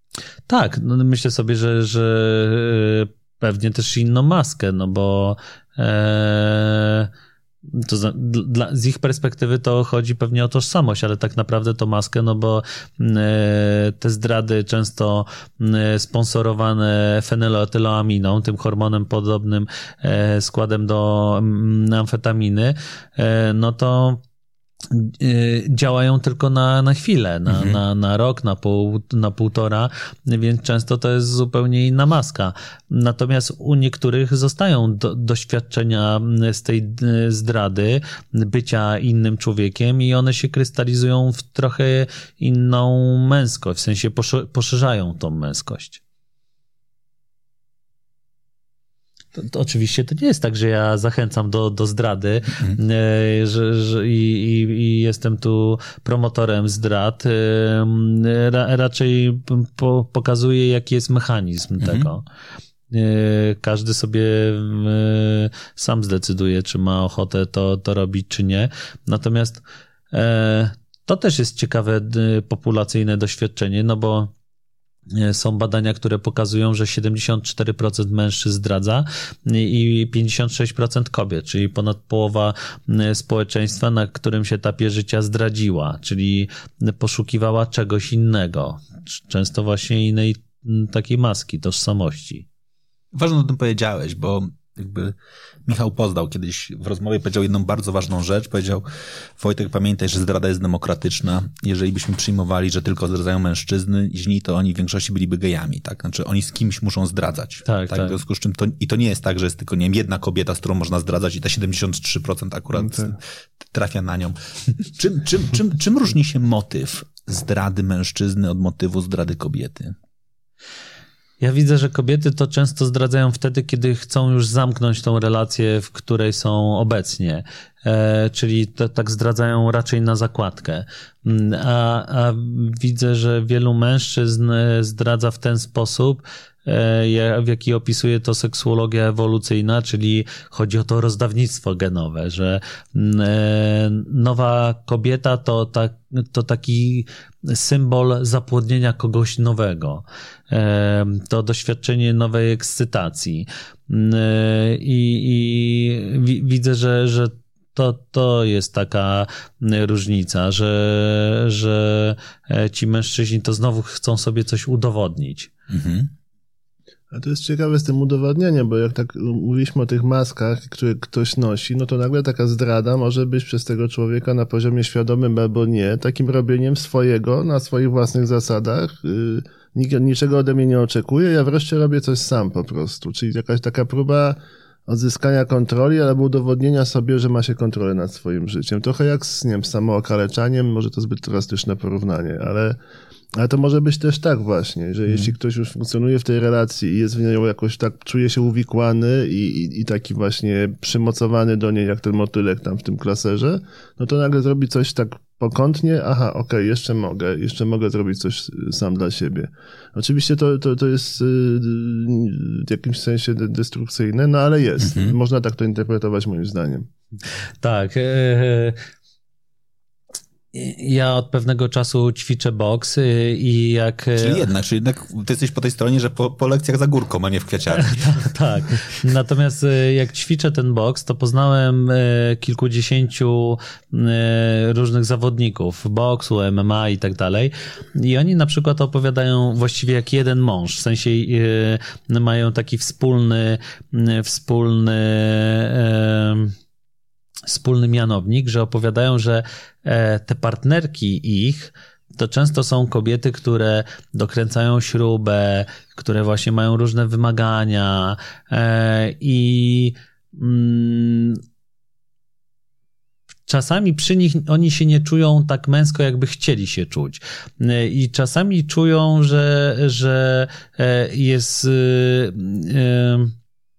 Tak, no myślę sobie, że, że e, pewnie też inną maskę, no bo e, to dla, z ich perspektywy to chodzi pewnie o tożsamość, ale tak naprawdę to maskę, no bo e, te zdrady często e, sponsorowane fenyloetyloaminą, tym hormonem podobnym e, składem do amfetaminy, e, no to działają tylko na, na chwilę, na, Mhm. na, na rok, na, pół, na półtora, więc często to jest zupełnie inna maska. Natomiast u niektórych zostają do, doświadczenia z tej y, zdrady, bycia innym człowiekiem i one się krystalizują w trochę inną męskość, w sensie posze- poszerzają tą męskość. To, to oczywiście to nie jest tak, że ja zachęcam do, do zdrady e, że, że i, i, jestem tu promotorem zdrad. E, Ra, raczej po, pokazuję, jaki jest mechanizm tego. E, Każdy sobie sam zdecyduje, czy ma ochotę to, to robić, czy nie. Natomiast to też jest ciekawe populacyjne doświadczenie, no bo są badania, które pokazują, że 74% mężczyzn zdradza i 56% kobiet, czyli ponad połowa e, społeczeństwa na którymś etapie życia zdradziła, czyli poszukiwała czegoś innego, często właśnie innej takiej maski, tożsamości. Ważne o tym powiedziałeś, bo jakby Michał Pozdał kiedyś w rozmowie powiedział jedną bardzo ważną rzecz. Powiedział, Wojtek, pamiętaj, że zdrada jest demokratyczna. Jeżeli byśmy przyjmowali, że tylko zdradzają mężczyzny, źli, to oni w większości byliby gejami, tak? Znaczy oni z kimś muszą zdradzać. Tak, tak. W związku z czym to, i to nie jest tak, że jest tylko, nie wiem, jedna kobieta, z którą można zdradzać i te 73% akurat trafia na nią. Czym, czym, czym, czym różni się motyw zdrady mężczyzny od motywu zdrady kobiety? Ja widzę, że kobiety to często zdradzają wtedy, kiedy chcą już zamknąć tą relację, w której są obecnie. e, czyli to, tak zdradzają raczej na zakładkę. Mm, a, a widzę, że wielu mężczyzn zdradza w ten sposób, E, w jaki opisuje to seksuologia ewolucyjna, czyli chodzi o to rozdawnictwo genowe, że mm, e, nowa kobieta to, ta, to taki symbol zapłodnienia kogoś nowego, e, to doświadczenie nowej ekscytacji. Mm, I, i widzę, że, że to, to jest taka różnica, że, że ci mężczyźni to znowu chcą sobie coś udowodnić. Mhm. A to jest ciekawe z tym udowadnianiem, bo jak tak mówiliśmy o tych maskach, które ktoś nosi, no to nagle taka zdrada może być przez tego człowieka na poziomie świadomym albo nie, takim robieniem swojego na swoich własnych zasadach. Yy, nikt niczego ode mnie nie oczekuje, ja wreszcie robię coś sam po prostu. Czyli jakaś taka próba odzyskania kontroli albo udowodnienia sobie, że ma się kontrolę nad swoim życiem. Trochę jak z, nie wiem, samookaleczaniem, może to zbyt drastyczne porównanie, ale ale to może być też tak właśnie, że hmm. jeśli ktoś już funkcjonuje w tej relacji i jest w niej jakoś tak, czuje się uwikłany i, i, i, taki właśnie przymocowany do niej, jak ten motylek tam w tym klaserze, no to nagle zrobi coś tak pokątnie, aha, okej, okay, jeszcze mogę, jeszcze mogę zrobić coś sam dla siebie. Oczywiście to, to, to jest y, w jakimś sensie destrukcyjne, no ale jest. Mhm. Można tak to interpretować moim zdaniem. Tak. E, e, ja od pewnego czasu ćwiczę boks i jak... Y, czyli jednak, czyli jednak ty jesteś po tej stronie, że po, po lekcjach za górką, a nie w kwiaciarni. tak, tak. Natomiast y, jak ćwiczę ten boks, to poznałem kilkudziesięciu różnych zawodników boksu, MMA i tak dalej. I oni na przykład opowiadają właściwie jak jeden mąż. W sensie mają taki wspólny, wspólny wspólny mianownik, że opowiadają, że e, te partnerki ich to często są kobiety, które dokręcają śrubę, które właśnie mają różne wymagania e, i mm, czasami przy nich oni się nie czują tak męsko, jakby chcieli się czuć. E, I czasami czują, że, że jest